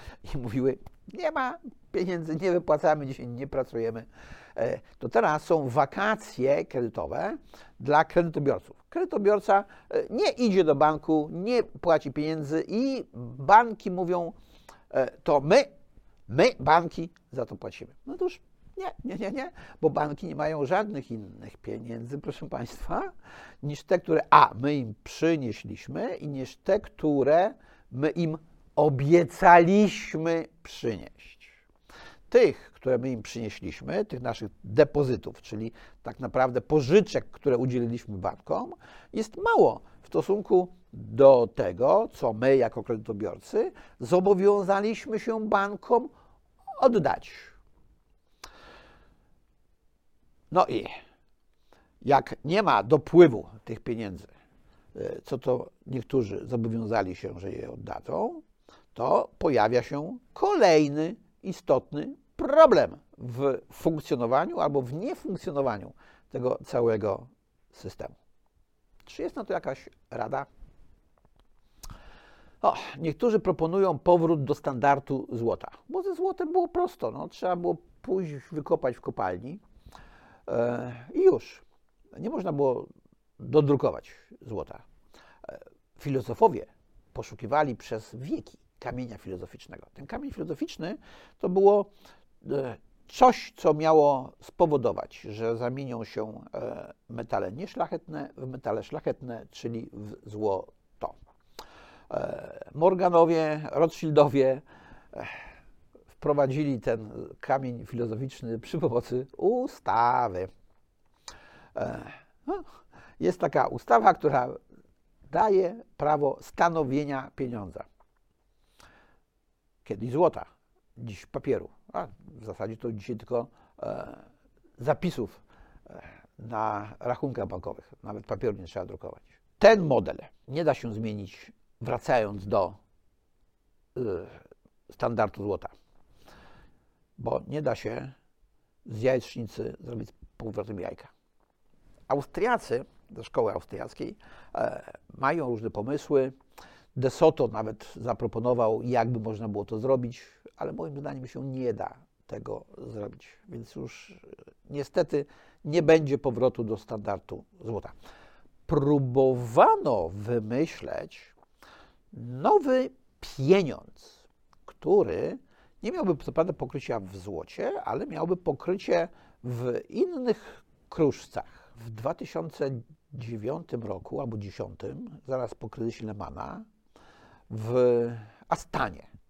i mówiły, nie ma pieniędzy, nie wypłacamy dzisiaj, nie pracujemy. E, to teraz są wakacje kredytowe dla kredytobiorców. Kredytobiorca e, nie idzie do banku, nie płaci pieniędzy i banki mówią, e, to my, my, banki, za to płacimy. No to już nie, nie, nie, nie, bo banki nie mają żadnych innych pieniędzy, proszę Państwa, niż te, które A, my im przynieśliśmy i niż te, które my im obiecaliśmy przynieść. Tych, które my im przynieśliśmy, tych naszych depozytów, czyli tak naprawdę pożyczek, które udzieliliśmy bankom, jest mało w stosunku do tego, co my jako kredytobiorcy zobowiązaliśmy się bankom oddać. No i jak nie ma dopływu tych pieniędzy, e, co to niektórzy zobowiązali się, że je oddadzą, to pojawia się kolejny istotny problem w funkcjonowaniu albo w niefunkcjonowaniu tego całego systemu. Czy jest na to jakaś rada? O, niektórzy proponują powrót do standardu złota, bo ze złotem było prosto. No, trzeba było pójść wykopać w kopalni i już. Nie można było dodrukować złota. E, filozofowie poszukiwali przez wieki kamienia filozoficznego. Ten kamień filozoficzny to było e, coś, co miało spowodować, że zamienią się e, metale nieszlachetne w metale szlachetne, czyli w złoto. E, Morganowie, Rothschildowie wprowadzili ten kamień filozoficzny przy pomocy ustawy. No, jest taka ustawa, która daje prawo stanowienia pieniądza kiedyś złota, dziś papieru. A w zasadzie to dzisiaj tylko e, zapisów e, na rachunkach bankowych. Nawet papieru nie trzeba drukować. Ten model nie da się zmienić wracając do e, standardu złota, bo nie da się z jajecznicy zrobić powrotem jajka. Austriacy ze szkoły austriackiej e, mają różne pomysły, De Soto nawet zaproponował, jakby można było to zrobić, ale moim zdaniem się nie da tego zrobić. Więc już niestety nie będzie powrotu do standardu złota. Próbowano wymyśleć nowy pieniądz, który nie miałby co prawda pokrycia w złocie, ale miałby pokrycie w innych kruszcach. W 2009 roku albo 2010, zaraz po kryzysie Lemana, w Astanie.